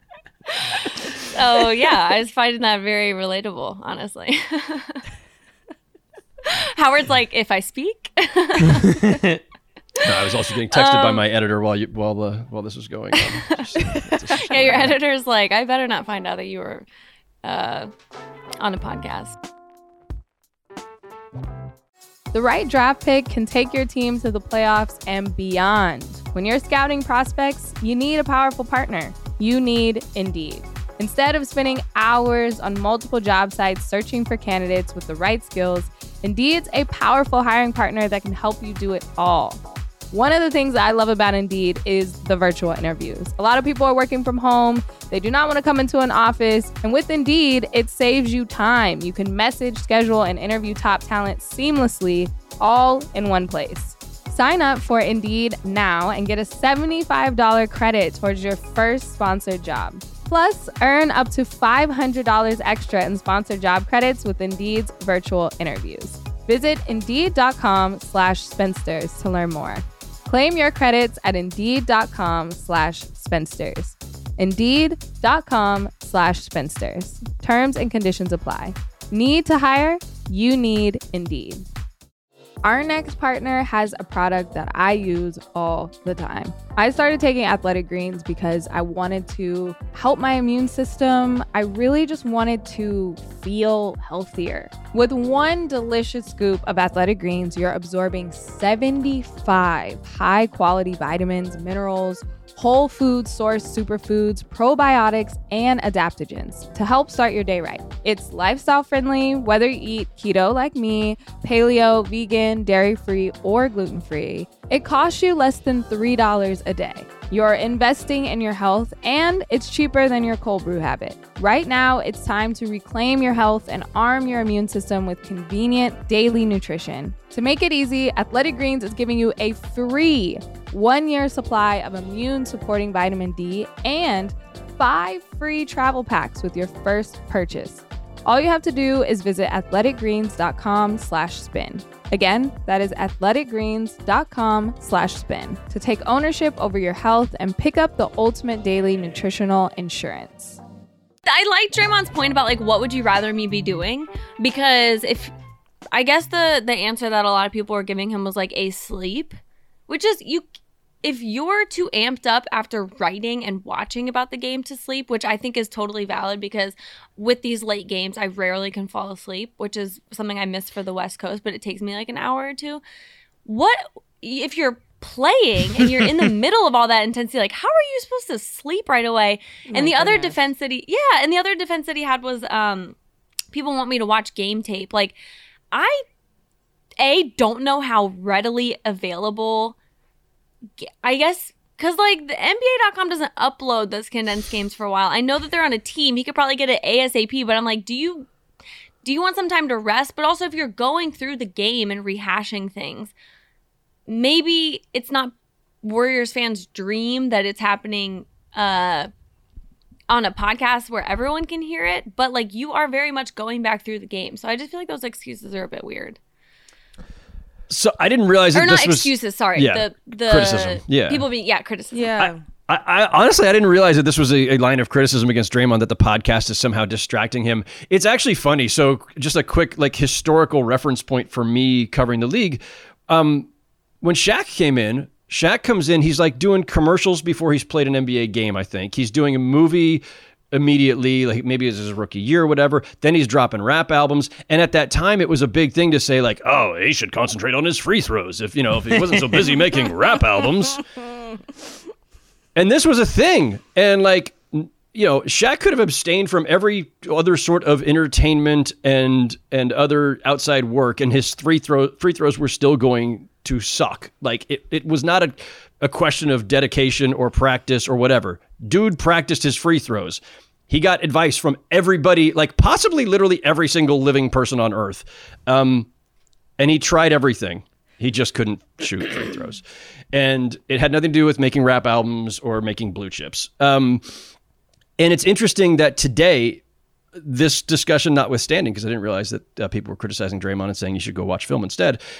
so yeah, I was finding that very relatable, honestly. Howard's like, if I speak. No, I was also getting texted by Um, my editor while you while the while this was going on. Just- just- yeah, your editor's like, I better not find out that you were uh, on a podcast. The right draft pick can take your team to the playoffs and beyond. When you're scouting prospects, you need a powerful partner. You need Indeed. Instead of spending hours on multiple job sites searching for candidates with the right skills, Indeed's a powerful hiring partner that can help you do it all. One of the things I love about Indeed is the virtual interviews. A lot of people are working from home. They do not want to come into an office. And with Indeed, it saves you time. You can message, schedule, and interview top talent seamlessly, all in one place. Sign up for Indeed now and get a $75 credit towards your first sponsored job. Plus, earn up to $500 extra in sponsored job credits with Indeed's virtual interviews. Visit Indeed.com slash spinsters to learn more. Claim your credits at Indeed.com slash spinsters. Indeed.com slash spinsters. Terms and conditions apply. Need to hire? You need Indeed. Our next partner has a product that I use all the time. I started taking athletic greens because I wanted to help my immune system. I really just wanted to feel healthier. With one delicious scoop of athletic greens, you're absorbing 75 high quality vitamins, minerals, whole food source superfoods, probiotics, and adaptogens to help start your day right. It's lifestyle friendly, whether you eat keto like me, paleo, vegan, dairy free, or gluten free. It costs you less than $3 a day. You're investing in your health, and it's cheaper than your cold brew habit. Right now, it's time to reclaim your health and arm your immune system with convenient daily nutrition. To make it easy, Athletic Greens is giving you a free one year supply of immune supporting vitamin D and five free travel packs with your first purchase. All you have to do is visit athleticgreens.com slash spin. Again, that is athleticgreens.com slash spin to take ownership over your health and pick up the ultimate daily nutritional insurance. I like Draymond's point about like what would you rather me be doing? Because if I guess the the answer that a lot of people were giving him was like a sleep, which is you if you're too amped up after writing and watching about the game to sleep, which I think is totally valid because with these late games, I rarely can fall asleep, which is something I miss for the West Coast, but it takes me like an hour or two. What if you're playing and you're in the middle of all that intensity? Like, how are you supposed to sleep right away? and the other defense that he, yeah, and the other defense that he had was, um, people want me to watch game tape. Like, I, a don't know how readily available I guess because like the NBA.com doesn't upload those condensed games for a while. I know that they're on a team. He could probably get it ASAP, but I'm like, do you do you want some time to rest? But also, if you're going through the game and rehashing things, maybe it's not Warriors fans' dream that it's happening uh on a podcast where everyone can hear it, but like you are very much going back through the game. So I just feel like those excuses are a bit weird. So I didn't realize that Or not this was excuses, sorry. yeah, the the criticism. Yeah. People being yeah, criticism. Yeah. I, I honestly I didn't realize that this was a, a line of criticism against Draymond that the podcast is somehow distracting him. It's actually funny. So just a quick like historical reference point for me covering the league. Um, when Shaq came in, Shaq comes in. He's like doing commercials before he's played an NBA game. I think he's doing a movie immediately, like maybe it's his rookie year or whatever. Then he's dropping rap albums. And at that time, it was a big thing to say, like, oh, he should concentrate on his free throws if, you know, if he wasn't so busy making rap albums. And this was a thing. And like, you know, Shaq could have abstained from every other sort of entertainment and and other outside work, and his free throw free throws were still going to suck. Like it, it was not a, a question of dedication or practice or whatever. Dude practiced his free throws. He got advice from everybody, like possibly literally every single living person on earth. Um, and he tried everything. He just couldn't shoot free throws, and it had nothing to do with making rap albums or making blue chips. Um, and it's interesting that today, this discussion notwithstanding, because I didn't realize that uh, people were criticizing Draymond and saying you should go watch film instead.